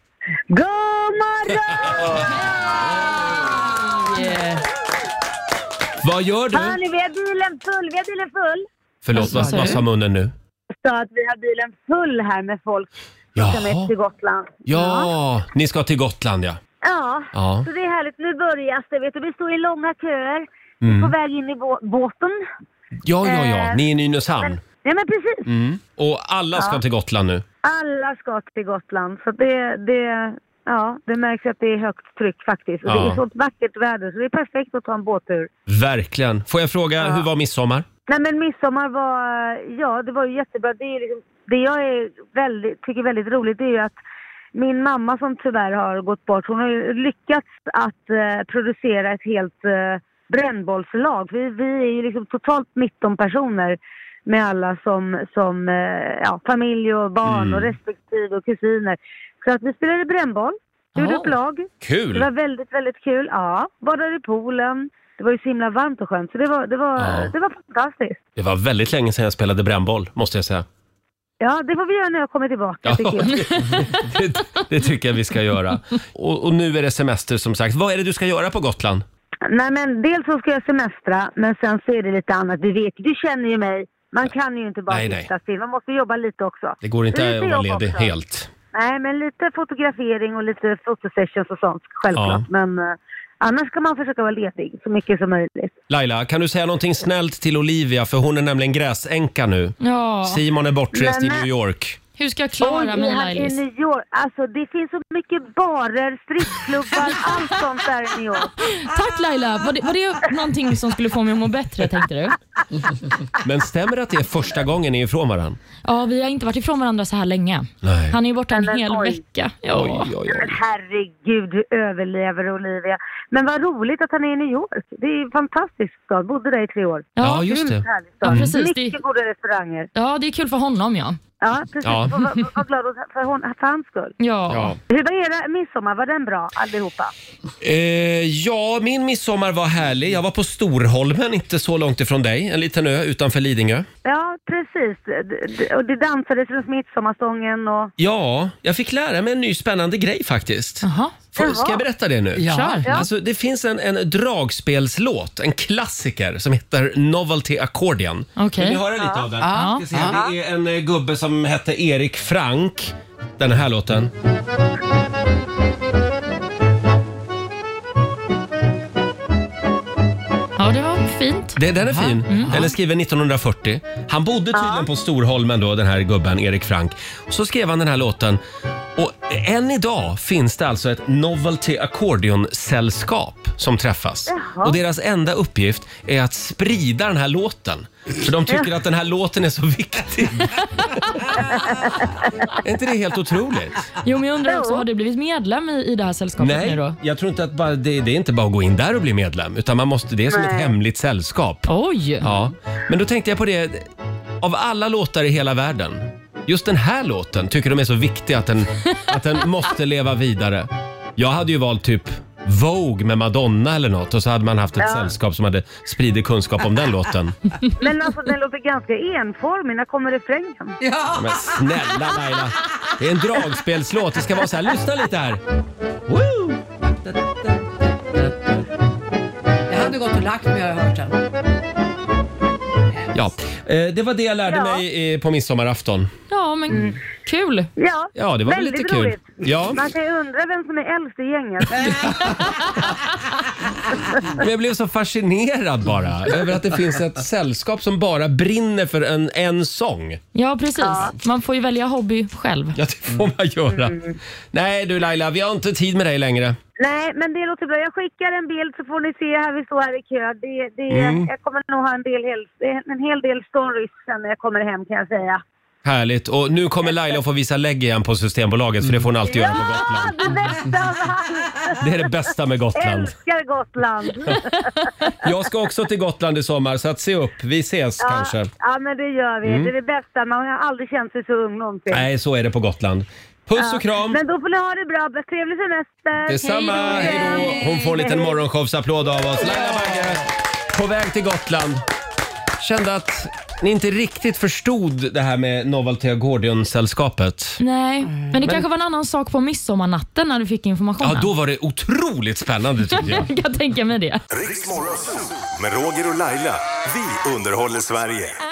God morgon! Eh, Vad gör Hör du? ni, vi har bilen full, vi har bilen full. Förlåt, vad, sa vad du? sa munnen nu? Så att vi har bilen full här med folk som ska med Jaha. till Gotland. Ja, ni ska till Gotland ja. Ja. Ja. Så det är härligt. Nu börjar det. Vet du, vi står i långa köer. På Mm. väg in i bå- båten. Ja, ja, ja. Eh, Ni är i Nynäshamn. Nej men precis. Mm. Och alla ska till Gotland nu. Alla ska till Gotland. Så det, det, ja, det märks att det är högt tryck faktiskt. Och Ja. Det är så vackert väder så det är perfekt att ta en båttur. Verkligen. Får jag fråga, hur var midsommar? Nej men midsommar var, ja det var ju jättebra. Det, är ju liksom, det jag är väldigt, tycker är väldigt roligt det är ju att min mamma som tyvärr har gått bort, hon har ju lyckats att eh, producera ett helt eh, brännbollslag. Vi, vi är ju liksom totalt 19 personer med alla som, som eh, ja, familj och barn Mm. och respektive och kusiner. Så att vi spelade brännboll, gjorde Jaha. upp lag. Det var Kul! väldigt, väldigt kul. Ja, badade i poolen. Det var ju så himla varmt och skönt så det var, det var, Ja. det var fantastiskt. Det var väldigt länge sedan jag spelade brännboll, måste jag säga. Ja, det får vi göra när jag kommer tillbaka. Ja, tycker jag. det, det tycker jag vi ska göra. Och, och nu är det semester som sagt. Vad är det du ska göra på Gotland? Nej, men dels så ska jag semestra, men sen så är det lite annat. Du vet, du känner ju mig. Man kan ju inte bara Nej, nej. sitta still. Man måste jobba lite också. Det går inte Lite att vara jobb ledig också. helt. Nej, men lite fotografering och lite fotosessions och sånt, självklart. Ja. Men eh, annars ska man försöka vara ledig så mycket som möjligt. Laila, kan du säga någonting snällt till Olivia? För hon är nämligen gräsänka nu. ja. Simon är bortrest i Men- New York. Hur ska jag Oj, klara mig han är i Lailis? New York. Alltså, det finns så mycket barer, strippklubbar, allt sånt där i New York. Tack Laila! Var det, var det någonting som skulle få mig att må bättre tänkte du? Men stämmer det att det är första gången ni är ifrån varandra? Ja, vi har inte varit ifrån varandra så här länge. Nej. Han är ju borta en Men hel oj. vecka. Ja. Oj, oj, Men oj. herregud, hur överlever Olivia? Men vad roligt att han är i New York. Det är en fantastisk stad. Bodde där i tre år. Ja, Ja, just det. Grymt härlig stad. Ja, precis. Det- Mycket goda restauranger. ja, det är kul för honom ja. Ja, precis. Ja. Och var, var glad åt- för, hon, för hans skull. Ja. Ja. Hur var era midsommar? Var den bra allihopa? Eh, ja, min midsommar var härlig. Jag var på Storholmen, inte så långt ifrån dig. En liten ö utanför Lidingö. Ja, precis. D- d- Och det dansades runt midsommarstången och... Ja, jag fick lära mig en ny spännande grej faktiskt. Jaha. Får, ska Jaha. jag berätta det nu? Ja. Kör. Ja. Alltså, det finns en, en dragspelslåt, en klassiker som heter Novelty Accordion. Okej. Vill ni höra lite av den? Ja. Ska se här, Det är en eh, gubbe som hette Erik Frank. Den här låten. Ja, det var fint. Det, den är fin. Mm. Den är skriven 1940. Han bodde tydligen på Storholmen då, den här gubben Erik Frank. Och så skrev han den här låten. Och än idag finns det alltså ett Novelty Accordion-sällskap som träffas. Jaha. Och deras enda uppgift är att sprida den här låten. För de tycker att den här låten är så viktig. är inte det helt otroligt? Jo, men jag undrar också, Jo. har du blivit medlem i, i det här sällskapet nu Nej, då? jag tror inte att bara, det, det är inte bara att gå in där och bli medlem. Utan man måste, det är som ett Nej. hemligt sällskap. Oj! Ja, men då tänkte jag på det. Av alla låtar i hela världen, just den här låten tycker de är så viktig att den, att den måste leva vidare. Jag hade ju valt typ Vogue med Madonna eller något och så hade man haft ett sällskap som hade spridit kunskap om den låten. Men alltså den låter ganska enformig. När kommer refrängen? Ja, Men snälla Laila, det är en dragspelslåt. Det ska vara så här, lyssna lite här. Woo! Det hade gått och lagt mig har jag hört den. Ja, eh, det var det jag lärde Ja. mig eh, på midsommarafton. Ja, men Mm. kul. Ja, Ja, det var väl väldigt lite kul. roligt. Ja. Man kan ju undra vem som är äldst i gänget. Men jag blev så fascinerad bara över att det finns ett sällskap som bara brinner för en, en sång. Ja, precis. Man får ju välja hobby själv. Ja, det får man göra. Nej du Laila, vi har inte tid med dig längre. Nej, men det låter bra. Jag skickar en bild så får ni se här vi står här i kö. Det, det, Mm. Jag kommer nog ha en, del, hel- en hel del stories sen när jag kommer hem kan jag säga. Härligt. Och nu kommer Laila att få visa lägg igen på Systembolaget för det får hon alltid göra på Ja, Gotland. det bästa av allt! Det är det bästa med Gotland. Älskar Gotland! Jag ska också till Gotland i sommar så att se upp. Vi ses kanske. Mm. Ja, men det gör vi. Det är det bästa. Man har aldrig känt sig så ung någonsin. Nej, så är det på Gotland. Puss och kram! Men då får ni ha det bra. Trevlig semester! Detsamma! Hej Hej då. då! Hon får en liten morgonshowsapplåd av oss. Laila Bagge, på väg till Gotland. Kände att ni inte riktigt förstod det här med Novaltea Gordion-sällskapet. Nej, men det kanske var en annan sak på midsommarnatten när du fick informationen. Ja, då var det otroligt spännande tyckte jag. jag kan tänka mig det. Riksmorgon Zoo med Roger och Laila. Vi underhåller Sverige.